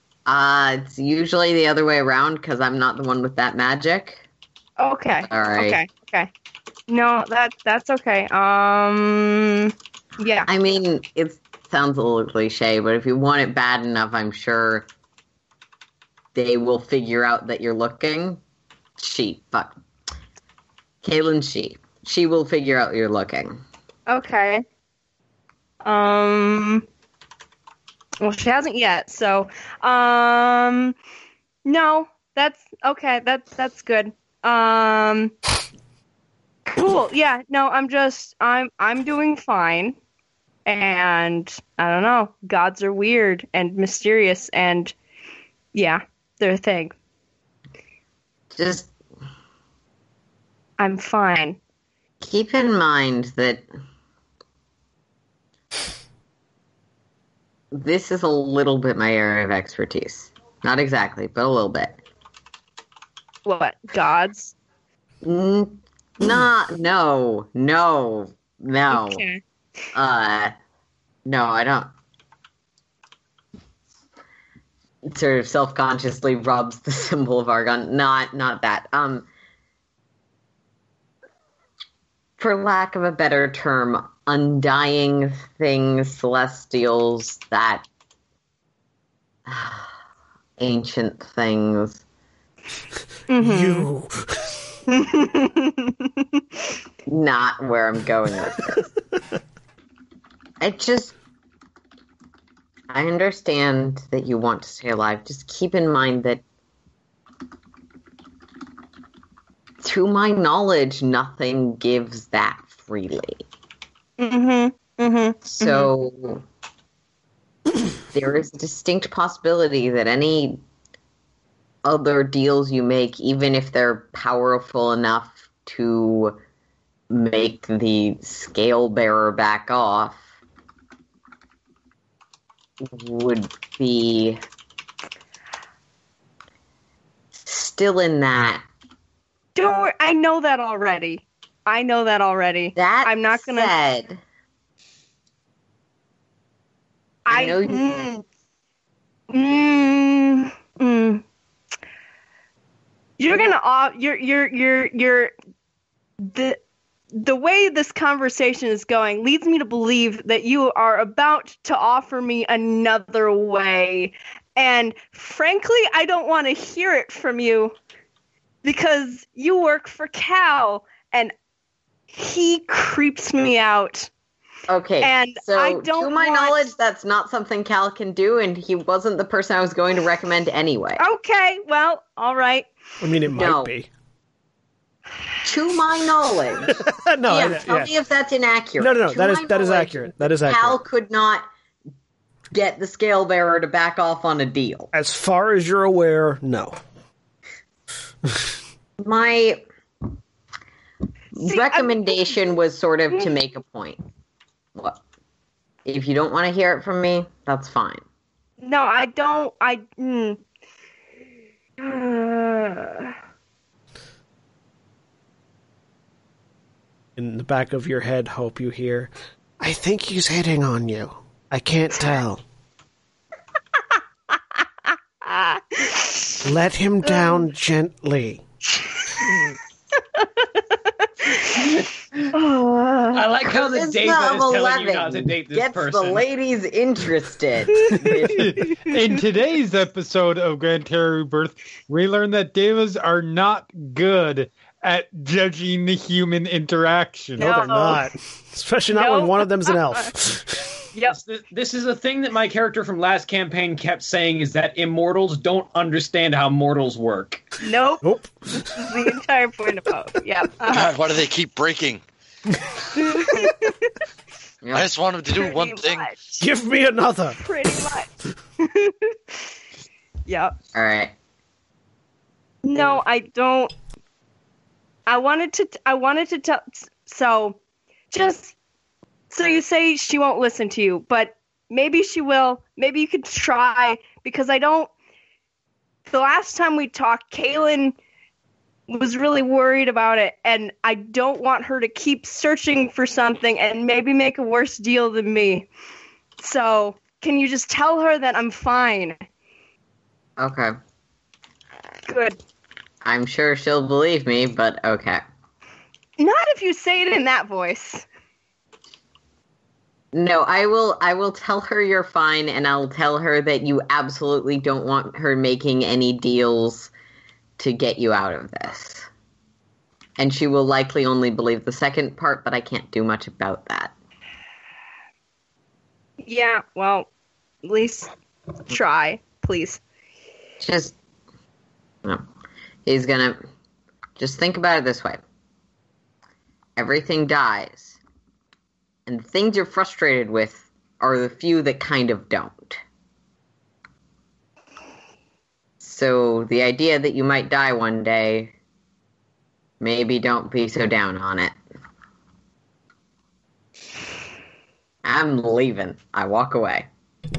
Uh, it's usually the other way around because I'm not the one with that magic. Okay. All right. Okay. Okay. No, that that's okay. Um. Yeah. I mean, it sounds a little cliche, but if you want it bad enough, I'm sure they will figure out that you're looking. She, fuck. Kaylin, she. She will figure out you're looking. Okay. Um. Well, she hasn't yet, so um. No, that's okay. That's that's good. Um. Cool. Yeah. No, I'm just I'm I'm doing fine, and I don't know. Gods are weird and mysterious, and yeah, they're a thing. Just I'm fine. keep in mind that this is a little bit my area of expertise. Not exactly, but a little bit. What gods? Mm, not no no no Okay. uh no i don't sort of self-consciously rubs the symbol of argon not not that um for lack of a better term undying things celestials that ancient things Mm-hmm. Mhm. You. Mm-hmm. not where I'm going with this. I just I understand that you want to stay alive. Just keep in mind that to my knowledge, nothing gives that freely. Mhm. Mhm. So Mm-hmm. there is a distinct possibility that any other deals you make, even if they're powerful enough to make the scale bearer back off, would be still in that. Don't worry. I know that already. I know that already. That I'm not gonna- said, I I know you- Mm, mm, mm. You're gonna. Uh, you're. You're. You're. You're. The. The way this conversation is going leads me to believe that you are about to offer me another way. And frankly, I don't want to hear it from you because you work for Cal and he creeps me out. Okay. And so, I to don't my want- knowledge, that's not something Cal can do, and he wasn't the person I was going Uh, to recommend anyway. Okay, well, all right. I mean, it might No. be. to my knowledge. no, yeah, I- tell yeah. me if that's inaccurate. no, no, no. To That is my that is knowledge, accurate. That is Hal accurate. could not get the scale bearer to back off on a deal. As far as you're aware, no. My See, recommendation was sort of to make a point. Look, if you don't want to hear it from me, that's fine. No, I don't. I. Mm. Uh, In the back of your head, hope you hear. I think he's hitting on you. I can't tell. ah. Let him down gently. Oh, I like how the Charisma data is of telling you not to 11 date this gets person. the ladies interested. which In today's episode of Grand Terror Rebirth, we learn that devas are not good at judging the human interaction. No, No. they're not. Especially not when No. one of them's an elf. Yes, th- this is a thing that my character from last campaign kept saying is that immortals don't understand how mortals work. nope. nope. This is the entire point of hope. Yep. Uh, God, why do they keep breaking? I just want them to do one pretty thing. Much, Give me another. pretty much. yep. All right. No, I don't. I wanted to. I wanted to tell. So, just so you say she won't listen to you, but maybe she will. Maybe you could try because I don't. The last time we talked, Kaylin was really worried about it, and I don't want her to keep searching for something and maybe make a worse deal than me. So, can you just tell her that I'm fine? Okay. Good. I'm sure she'll believe me, but okay. Not if you say it in that voice. No, I will I will tell her you're fine and I'll tell her that you absolutely don't want her making any deals to get you out of this. And she will likely only believe the second part, but I can't do much about that. Yeah, well, at least try, please. Just no. He's gonna just think about it this way. Everything dies. And the things you're frustrated with are the few that kind of don't. So the idea that you might die one day, maybe don't be so down on it. I'm leaving. I walk away.